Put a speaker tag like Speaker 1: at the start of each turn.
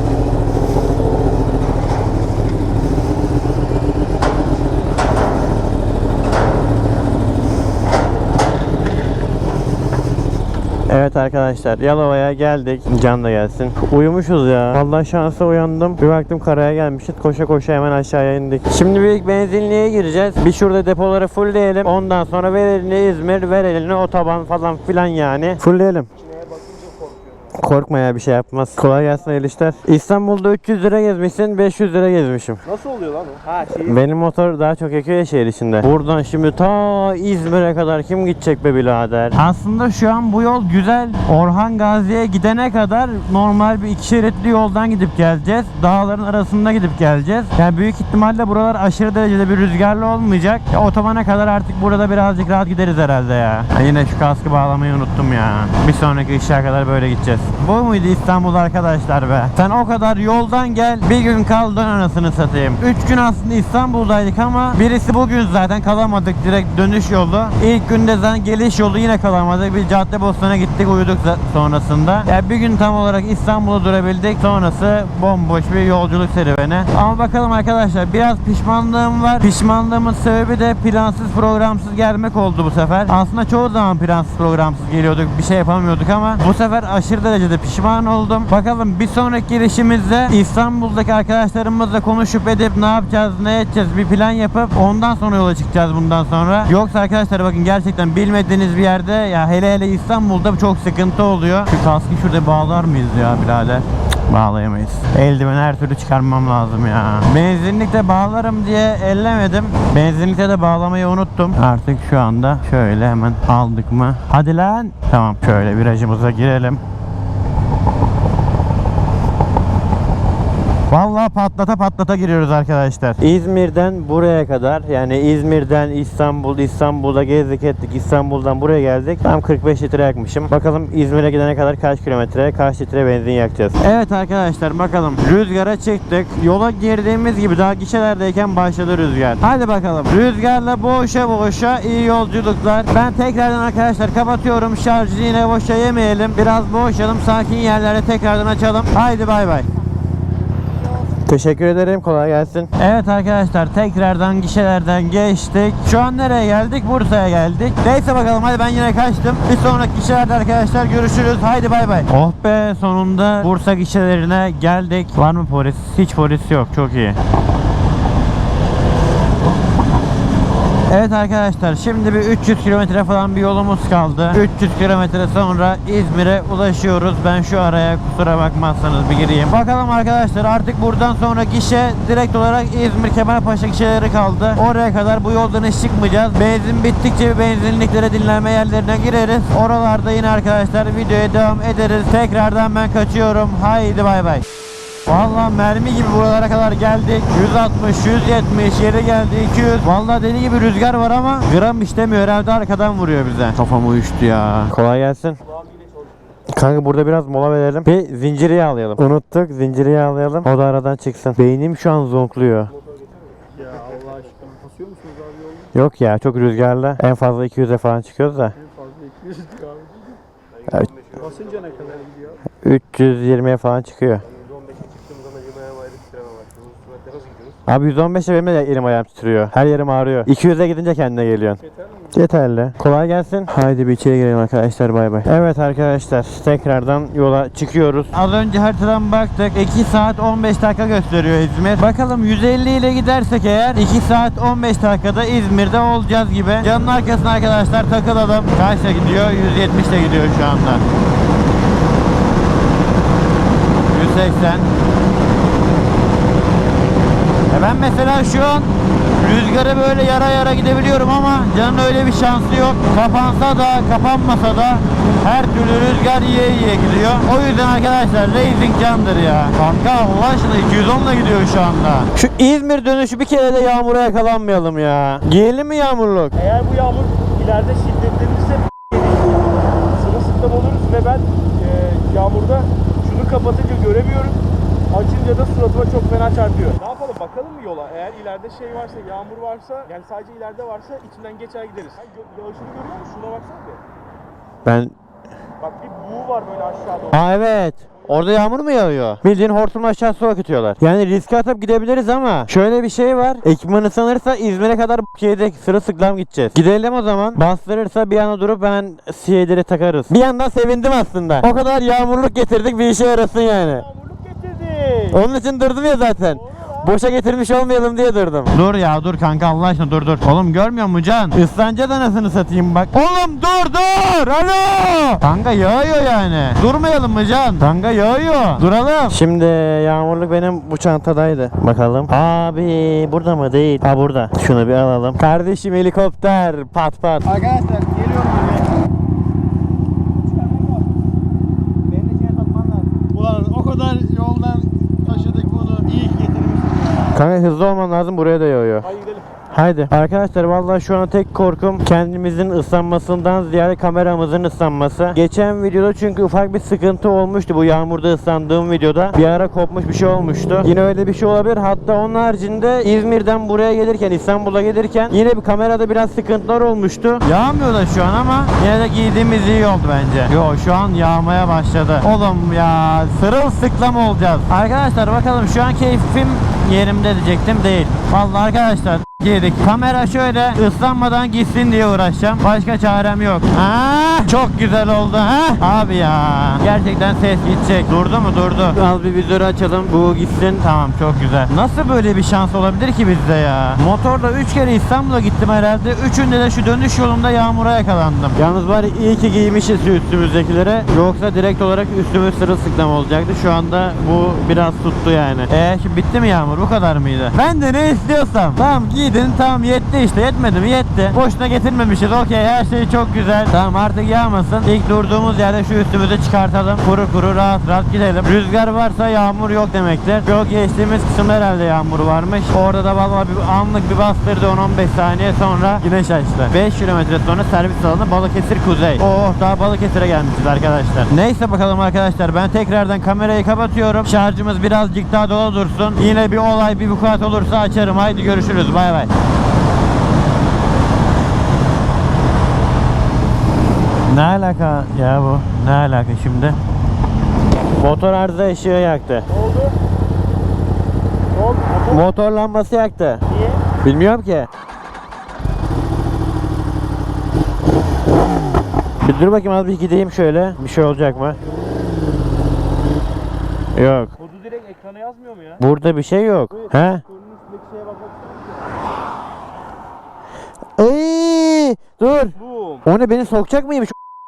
Speaker 1: Evet arkadaşlar Yalova'ya geldik. Can da gelsin. Uyumuşuz ya. Vallahi şansa uyandım. Bir baktım karaya gelmişiz. Koşa koşa hemen aşağıya indik. Şimdi büyük benzinliğe gireceğiz. Bir şurada depoları fullleyelim. Ondan sonra ver eline İzmir, ver eline otoban falan filan yani. Fullleyelim. Korkma ya bir şey yapmaz. Kolay gelsin hayırlı işler. İstanbul'da 300 lira gezmişsin, 500 lira gezmişim.
Speaker 2: Nasıl oluyor lan o? Ha şey.
Speaker 1: Benim motor daha çok yakıyor ya şehir içinde. Buradan şimdi ta İzmir'e kadar kim gidecek be birader? Aslında şu an bu yol güzel. Orhan Gazi'ye gidene kadar normal bir iki şeritli yoldan gidip geleceğiz. Dağların arasında gidip geleceğiz. Yani büyük ihtimalle buralar aşırı derecede bir rüzgarlı olmayacak. Ya otobana kadar artık burada birazcık rahat gideriz herhalde ya. Ya Yine şu kaskı bağlamayı unuttum ya. Bir sonraki ışığa kadar böyle gideceğiz. Bu muydu İstanbul arkadaşlar be? Sen o kadar yoldan gel bir gün kal dön anasını satayım. 3 gün aslında İstanbul'daydık ama birisi bugün zaten kalamadık direkt dönüş yolu. İlk günde zaten geliş yolu yine kalamadık. Bir Caddebostan'a gittik uyuduk sonrasında. Ya bir gün tam olarak İstanbul'da durabildik. Sonrası bomboş bir yolculuk serüveni. Ama bakalım arkadaşlar biraz pişmanlığım var. Pişmanlığımın sebebi de plansız programsız gelmek oldu bu sefer. Aslında çoğu zaman plansız programsız geliyorduk. Bir şey yapamıyorduk ama bu sefer aşırı derecede pişman oldum. Bakalım bir sonraki girişimizde İstanbul'daki arkadaşlarımızla konuşup edip ne yapacağız, ne edeceğiz bir plan yapıp ondan sonra yola çıkacağız bundan sonra. Yoksa arkadaşlar bakın gerçekten bilmediğiniz bir yerde ya hele hele İstanbul'da çok sıkıntı oluyor. Şu kaskı şurada bağlar mıyız ya birader? Bağlayamayız. Eldiven her türlü çıkarmam lazım ya. Benzinlikte bağlarım diye ellemedim. Benzinlikte de bağlamayı unuttum. Artık şu anda şöyle hemen aldık mı? Hadi lan. Tamam şöyle virajımıza girelim. Vallahi patlata patlata giriyoruz arkadaşlar. İzmir'den buraya kadar yani İzmir'den İstanbul, İstanbul'da gezdik ettik. İstanbul'dan buraya geldik. Tam 45 litre yakmışım. Bakalım İzmir'e gidene kadar kaç kilometre, kaç litre benzin yakacağız. Evet arkadaşlar bakalım. Rüzgara çıktık. Yola girdiğimiz gibi daha gişelerdeyken başladı rüzgar. Hadi bakalım. Rüzgarla boğuşa boğuşa iyi yolculuklar. Ben tekrardan arkadaşlar kapatıyorum. Şarjı yine boşa yemeyelim. Biraz boğuşalım. Sakin yerlere tekrardan açalım. Haydi bay bay. Teşekkür ederim. Kolay gelsin. Evet arkadaşlar tekrardan gişelerden geçtik. Şu an nereye geldik? Bursa'ya geldik. Neyse bakalım hadi ben yine kaçtım. Bir sonraki gişelerde arkadaşlar görüşürüz. Haydi bay bay. Oh be sonunda Bursa gişelerine geldik. Var mı polis? Hiç polis yok. Çok iyi. Evet arkadaşlar şimdi bir 300 kilometre falan bir yolumuz kaldı. 300 kilometre sonra İzmir'e ulaşıyoruz. Ben şu araya kusura bakmazsanız bir gireyim. Bakalım arkadaşlar artık buradan sonra gişe direkt olarak İzmir Kemalpaşa gişeleri kaldı. Oraya kadar bu yoldan hiç çıkmayacağız. Benzin bittikçe benzinliklere dinlenme yerlerine gireriz. Oralarda yine arkadaşlar videoya devam ederiz. Tekrardan ben kaçıyorum. Haydi bay bay. Vallahi mermi gibi buralara kadar geldik. 160, 170, yeri geldi 200. Vallahi deli gibi rüzgar var ama gram işlemiyor herhalde arkadan vuruyor bize. Kafam uyuştu ya. Kolay gelsin. Kanka burada biraz mola verelim. Bir zinciri yağlayalım. Unuttuk zinciri yağlayalım. O da aradan çıksın. Beynim şu an zonkluyor.
Speaker 2: Ya Allah aşkına. Basıyor musunuz abi yolda?
Speaker 1: Yok ya çok rüzgarlı. En fazla 200'e falan çıkıyoruz da.
Speaker 2: En fazla 200 diyor abi.
Speaker 1: Evet.
Speaker 2: Basınca ne kadar gidiyor?
Speaker 1: 320'ye falan çıkıyor.
Speaker 2: 115'e çıktığım zaman elim ayağım ayrı titreme var. Bu süratte nasıl gidiyoruz?
Speaker 1: Abi 115'e benim de elim ayağım titriyor. Her yerim ağrıyor. 200'e gidince kendine geliyorsun.
Speaker 2: Yeter mi?
Speaker 1: Yeterli. Kolay gelsin. Haydi bir içeri girelim arkadaşlar bay bay. Evet arkadaşlar tekrardan yola çıkıyoruz. Az önce haritadan baktık. 2 saat 15 dakika gösteriyor İzmir. Bakalım 150 ile gidersek eğer 2 saat 15 dakikada İzmir'de olacağız gibi. Canın arkasına arkadaşlar takılalım. Kaçta gidiyor? 170 ile gidiyor şu anda. 180. Mesela şu an rüzgarı böyle yara yara gidebiliyorum ama canın öyle bir şansı yok. Kapansa da kapanmasa da her türlü rüzgar yiye yiye gidiyor. O yüzden arkadaşlar racing candır ya. Kanka Allah aşkına 210 ile gidiyor şu anda. Şu İzmir dönüşü bir kere de yağmura yakalanmayalım ya. Giyelim mi yağmurluk?
Speaker 2: Eğer bu yağmur ileride şiddetlenirse sırılsıklam oluruz ve ben e, yağmurda şunu kapatınca göremiyorum. Açınca da suratıma çok fena çarpıyor. Ne yapalım bakalım mı yola? Eğer ileride şey varsa, yağmur varsa, yani sadece ileride varsa içinden geçer gideriz. Sen gö- yağışını görüyor musun? Şuna baksana bir.
Speaker 1: Ben...
Speaker 2: Bak bir buğu var böyle aşağıda.
Speaker 1: Aa evet. Orada yağmur mu yağıyor? Bildiğin hortumla aşağı su akıtıyorlar. Yani riske atıp gidebiliriz ama şöyle bir şey var. Ekipman ısınırsa İzmir'e kadar şeyde sırılsıklam gideceğiz. Gidelim o zaman. Bastırırsa bir yana durup hemen CD'leri takarız. Bir yandan sevindim aslında. O kadar yağmurluk getirdik bir işe yarasın yani. Onun için durdum ya zaten. Boşa getirmiş olmayalım diye durdum. Dur ya dur kanka Allah aşkına dur dur. Oğlum görmüyor musun Can? Islanacağız anasını satayım bak. Oğlum dur dur. Alo. Kanka yağıyor yani. Durmayalım mı Can? Kanka yağıyor. Duralım. Şimdi yağmurluk benim bu çantadaydı. Bakalım. Abi burada mı? Değil. Ha burada. Şunu bir alalım. Kardeşim helikopter. Pat pat.
Speaker 2: Arkadaşlar geliyorum.
Speaker 3: Ulan o kadar yoldan taşıdık bunu. İyi ki getirmişsin.
Speaker 1: Kanka hızlı olman lazım buraya da yağıyor.
Speaker 2: Gidelim.
Speaker 1: Haydi. Arkadaşlar vallahi şu an tek korkum kendimizin ıslanmasından ziyade kameramızın ıslanması. Geçen videoda çünkü ufak bir sıkıntı olmuştu bu yağmurda ıslandığım videoda. Bir ara kopmuş bir şey olmuştu. Yine öyle bir şey olabilir. Hatta onun haricinde İzmir'den buraya gelirken İstanbul'a gelirken yine bir kamerada biraz sıkıntılar olmuştu. Yağmıyor da şu an ama yine de giydiğimiz iyi oldu bence. Yo şu an yağmaya başladı. Oğlum ya sırılsıklam olacağız. Arkadaşlar bakalım şu an keyfim yerimde diyecektim değil. Vallahi arkadaşlar Yedik. Kamera şöyle ıslanmadan gitsin diye uğraşacağım. Başka çarem yok. Ha, çok güzel oldu ha. Abi ya. Gerçekten ses gidecek. Durdu mu? Durdu. Az bir vizörü açalım. Bu gitsin. Tamam çok güzel. Nasıl böyle bir şans olabilir ki bizde ya? Motorla 3 kere İstanbul'a gittim herhalde. Üçünde de şu dönüş yolunda yağmura yakalandım. Yalnız ya, iyi ki giymişiz üstümüzdekilere. Yoksa direkt olarak üstümüz sırılsıklam olacaktı. Şu anda bu biraz tuttu yani. E şimdi bitti mi yağmur? Bu kadar mıydı? Ben de ne istiyorsam. Tamam giydin. Tamam yetti işte. Yetmedi mi? Yetti. Boşuna getirmemişiz. Okey her şey çok güzel. Tamam artık yağmasın. İlk durduğumuz yerde şu üstümüzü çıkartalım. Kuru kuru rahat rahat gidelim. Rüzgar varsa yağmur yok demektir. Yok geçtiğimiz kısımda herhalde yağmur varmış. Orada da vallahi bir anlık bir bastırdı 10-15 saniye sonra güneş açtı. 5 kilometre sonra servis alanı Balıkesir Kuzey. Oh daha Balıkesir'e gelmişiz arkadaşlar. Neyse bakalım arkadaşlar ben tekrardan kamerayı kapatıyorum. Şarjımız birazcık daha dolu dursun. Yine bir olay bir vukuat olursa açarım. Haydi görüşürüz. Bay bay. Ne alaka ya bu? Ne alaka şimdi? Motor arıza ışığı yaktı.
Speaker 2: Ne oldu? Ne oldu? Motor
Speaker 1: Motor lambası yaktı.
Speaker 2: niye?
Speaker 1: Bilmiyorum ki. Bir dur bakayım az bir gideyim şöyle. Bir şey olacak mı? Yok.
Speaker 2: Kodu direkt ekrana yazmıyor mu ya?
Speaker 1: Burada bir şey yok. He? Ey, dur. O ne beni sokacak mıymış?